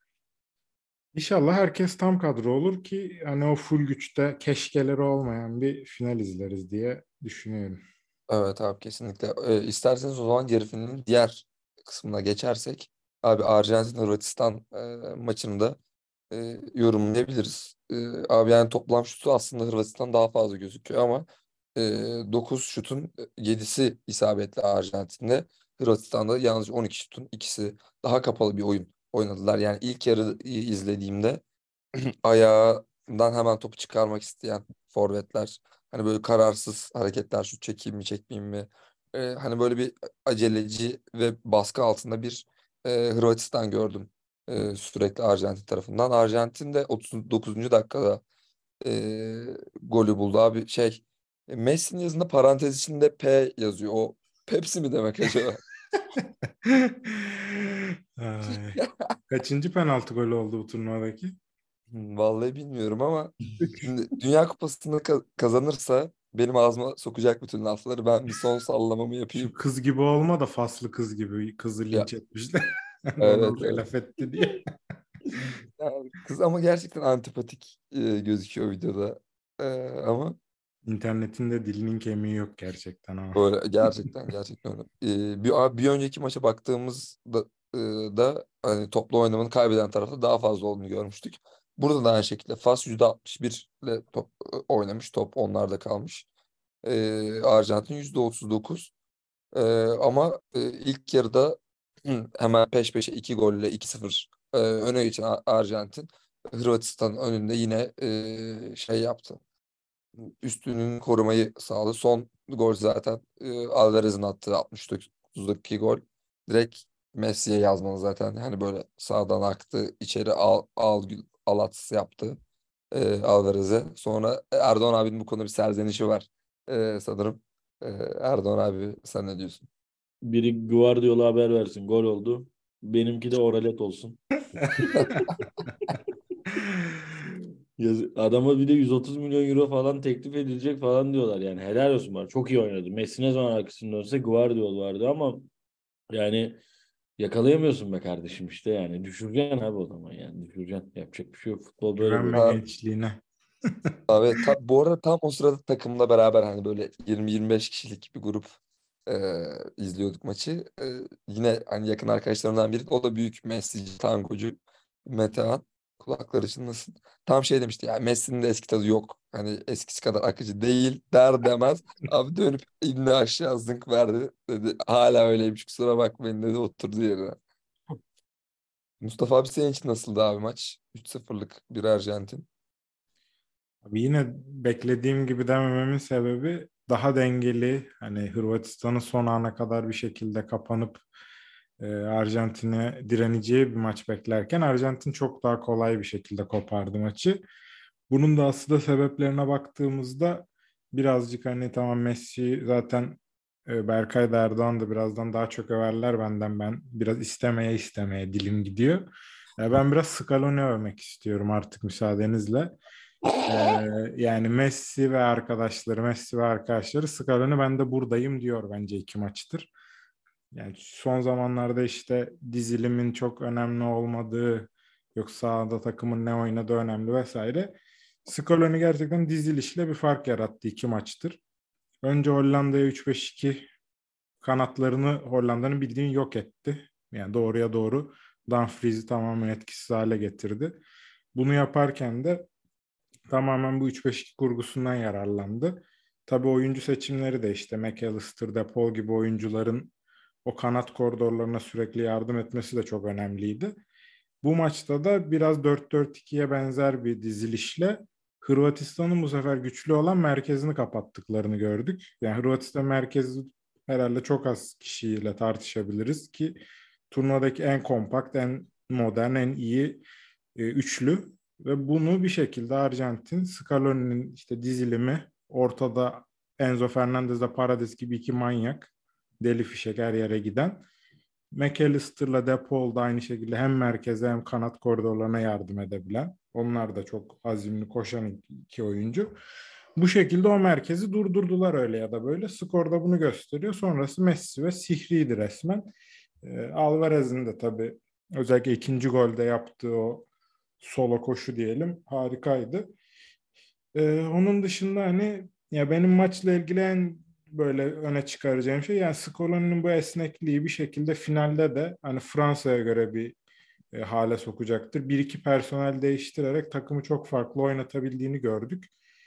İnşallah herkes tam kadro olur ki hani o full güçte keşkeleri olmayan bir final izleriz diye düşünüyorum. Evet abi kesinlikle. Ee, isterseniz o zaman yarı finalin diğer kısmına geçersek abi Arjantin Hırvatistan e, maçını da e, yorumlayabiliriz. E, abi yani toplam şutu aslında Hırvatistan daha fazla gözüküyor ama e, 9 şutun 7'si isabetli Arjantin'de. Hırvatistan'da yalnızca 12 şutun ikisi daha kapalı bir oyun oynadılar. Yani ilk yarı izlediğimde ayağından hemen topu çıkarmak isteyen forvetler hani böyle kararsız hareketler şut çekeyim mi çekmeyeyim mi Ee, hani böyle bir aceleci ve baskı altında bir e, Hırvatistan gördüm e, sürekli Arjantin tarafından. Arjantin de 39. dakikada e, golü buldu abi şey e, Messi'nin yazında parantez içinde P yazıyor. O Pepsi mi demek acaba? Kaçıncı penaltı golü oldu bu turnuvadaki? Vallahi bilmiyorum ama şimdi Dünya Kupası'nı ka- kazanırsa benim ağzıma sokacak bütün lafları ben bir son sallamamı yapayım. Şu kız gibi olma da faslı kız gibi kızı Ya. linç etmişler. Evet, evet. laf etti diye. Yani kız ama gerçekten antipatik e, gözüküyor videoda. E, ama İnternetin de dilinin kemiği yok gerçekten ama. böyle gerçekten gerçekten öyle. E, bir, abi bir önceki maça baktığımızda da hani toplu oynamanın kaybeden tarafta daha fazla olduğunu görmüştük. Burada da aynı şekilde Fas %61 ile top e, oynamış. Top onlarda kalmış. E, Arjantin %39. E, ama e, ilk yarıda hemen peş peşe iki golle 2-0 e, öne geçen Ar- Arjantin Hırvatistan önünde yine e, şey yaptı. Üstünün korumayı sağladı. Son gol zaten e, Alvarez'in attığı 69'daki gol. Direkt Messi'ye yazmalı zaten. Hani böyle sağdan aktı, içeri al, al, al atısı yaptı e, Alvarez'e. Sonra Erdoğan abinin bu konuda bir serzenişi var e, sanırım. E, Erdoğan abi sen ne diyorsun? Biri Guardiola haber versin. Gol oldu. Benimki de oralet olsun. Adama bir de 130 milyon euro falan teklif edilecek falan diyorlar. Yani helal olsun var. Çok iyi oynadı. Messi ne zaman arkasında dönse Guardiola vardı ama yani yakalayamıyorsun be kardeşim işte yani. Düşüreceksin abi o zaman yani. Düşüreceksin. Yapacak bir şey yok. Futbol böyle bir Güvenme gençliğine. Abi ta- bu arada tam o sırada takımla beraber hani böyle 20-25 kişilik bir grup e, izliyorduk maçı. E, yine hani yakın arkadaşlarımdan biri o da büyük Messi'ci, tangocu Metehan. Kulakları çınlasın. Tam şey demişti ya Messi'nin de eski tadı yok. Hani eskisi kadar akıcı değil der demez. Abi dönüp elini aşağı zınk verdi. Dedi hala öyleymiş kusura bakmayın dedi oturdu yerine. Mustafa abi senin için nasıldı abi maç? 3-0'lık bir Arjantin. Abi yine beklediğim gibi demememin sebebi daha dengeli hani Hırvatistan'ın son ana kadar bir şekilde kapanıp e, Arjantin'e direneceği bir maç beklerken Arjantin çok daha kolay bir şekilde kopardı maçı. Bunun da aslında sebeplerine baktığımızda birazcık hani tamam Messi zaten e, Berkay da Erdoğan da birazdan daha çok överler benden ben biraz istemeye istemeye dilim gidiyor. E, ben biraz Scaloni övmek istiyorum artık müsaadenizle. Ee, yani Messi ve arkadaşları, Messi ve arkadaşları Scaloni ben de buradayım diyor bence iki maçtır. Yani son zamanlarda işte dizilimin çok önemli olmadığı, yok sahada takımın ne oynadığı önemli vesaire. Scaloni gerçekten dizilişle bir fark yarattı iki maçtır. Önce Hollanda'ya 3-5-2 kanatlarını Hollanda'nın bildiğin yok etti. Yani doğruya doğru Dumfries'i tamamen etkisiz hale getirdi. Bunu yaparken de tamamen bu 3-5-2 kurgusundan yararlandı. Tabii oyuncu seçimleri de işte McAllister, DePaul gibi oyuncuların o kanat koridorlarına sürekli yardım etmesi de çok önemliydi. Bu maçta da biraz 4-4-2'ye benzer bir dizilişle Hırvatistan'ın bu sefer güçlü olan merkezini kapattıklarını gördük. Yani Hırvatistan merkezi herhalde çok az kişiyle tartışabiliriz ki turnuvadaki en kompakt, en modern, en iyi e, üçlü ve bunu bir şekilde Arjantin, Scaloni'nin işte dizilimi ortada Enzo Fernandez de Paredes gibi iki manyak deli fişek her yere giden McAllister'la DePaul da aynı şekilde hem merkeze hem kanat koridorlarına yardım edebilen Onlar da çok azimli koşan iki oyuncu. Bu şekilde o merkezi durdurdular öyle ya da böyle. Skor da bunu gösteriyor. Sonrası Messi ve Sihri'ydi resmen. Ee, Alvarez'in de tabii özellikle ikinci golde yaptığı o solo koşu diyelim harikaydı. Ee, onun dışında hani ya benim maçla ilgili en böyle öne çıkaracağım şey yani Scolari'nin bu esnekliği bir şekilde finalde de hani Fransa'ya göre bir e, hale sokacaktır. Bir iki personel değiştirerek takımı çok farklı oynatabildiğini gördük.